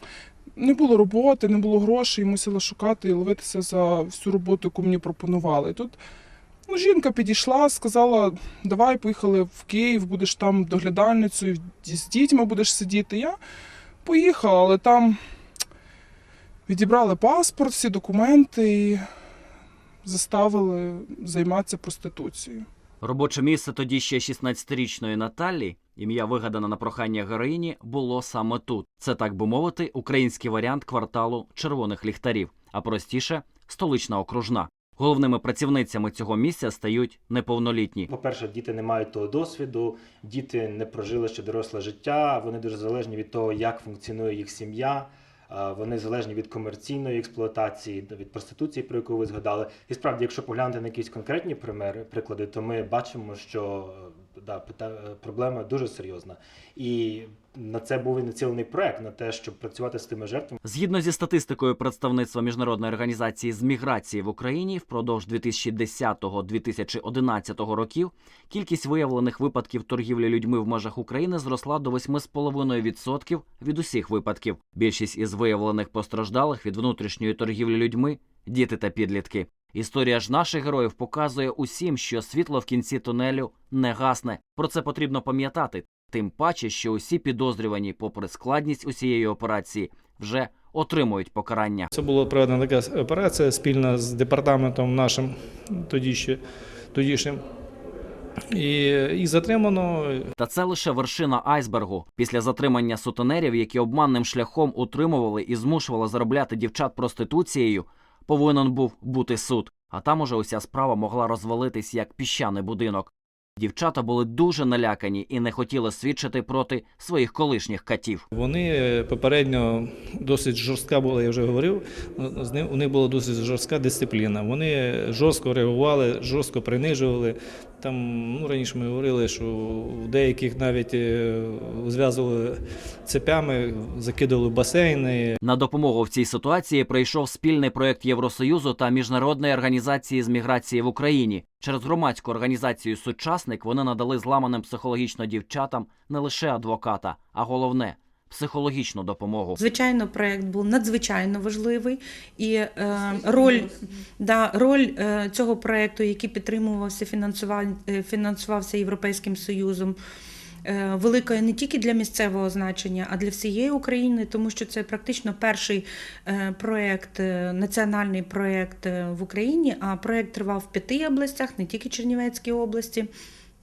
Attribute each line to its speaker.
Speaker 1: не було роботи, не було грошей, мусила шукати і ловитися за всю роботу, яку мені пропонували. Тут ну, жінка підійшла, сказала: давай поїхали в Київ, будеш там доглядальницею, з дітьми будеш сидіти. Я поїхала, але там відібрали паспорт, всі документи і заставили займатися проституцією.
Speaker 2: Робоче місце тоді ще 16-річної Наталі, ім'я вигадане на прохання героїні, було саме тут. Це так би мовити, український варіант кварталу червоних ліхтарів, а простіше столична окружна. Головними працівницями цього місця стають неповнолітні.
Speaker 3: По-перше, діти не мають того досвіду, діти не прожили ще доросле життя. Вони дуже залежні від того, як функціонує їх сім'я. Вони залежні від комерційної експлуатації, від проституції, про яку ви згадали. І справді, якщо поглянути на якісь конкретні примери, приклади, то ми бачимо, що да, пита- проблема дуже серйозна. І на це був і націлений проект на те, щоб працювати з тими жертвами.
Speaker 2: Згідно зі статистикою представництва міжнародної організації з міграції в Україні, впродовж 2010-2011 років кількість виявлених випадків торгівлі людьми в межах України зросла до 8,5% від усіх випадків. Більшість із виявлених постраждалих від внутрішньої торгівлі людьми діти та підлітки. Історія ж наших героїв показує усім, що світло в кінці тунелю не гасне. Про це потрібно пам'ятати. Тим паче, що усі підозрювані, попри складність усієї операції, вже отримують покарання.
Speaker 4: Це була проведена така операція спільно з департаментом нашим тоді ще, тодішнім. І їх затримано.
Speaker 2: Та це лише вершина айсбергу. Після затримання сутенерів, які обманним шляхом утримували і змушували заробляти дівчат проституцією, повинен був бути суд. А там уже уся справа могла розвалитись як піщаний будинок. Дівчата були дуже налякані і не хотіли свідчити проти своїх колишніх катів.
Speaker 4: Вони е, попередньо досить жорстка була, я вже говорив. З ним у них була досить жорстка дисципліна. Вони жорстко реагували, жорстко принижували. Там ну раніше ми говорили, що в деяких навіть е, зв'язували цепями, закидували басейни.
Speaker 2: На допомогу в цій ситуації прийшов спільний проект Євросоюзу та міжнародної організації з міграції в Україні. Через громадську організацію Сучасник вони надали зламаним психологічно дівчатам не лише адвоката, а головне психологічну допомогу.
Speaker 5: Звичайно, проект був надзвичайно важливий, і е, роль, да, роль е, цього проекту, який підтримувався, фінансува- е, фінансувався Європейським Союзом. Е, Велика не тільки для місцевого значення, а для всієї України, тому що це практично перший е, проект, е, національний проект е, в Україні. А проект тривав в п'яти областях, не тільки Чернівецькій області,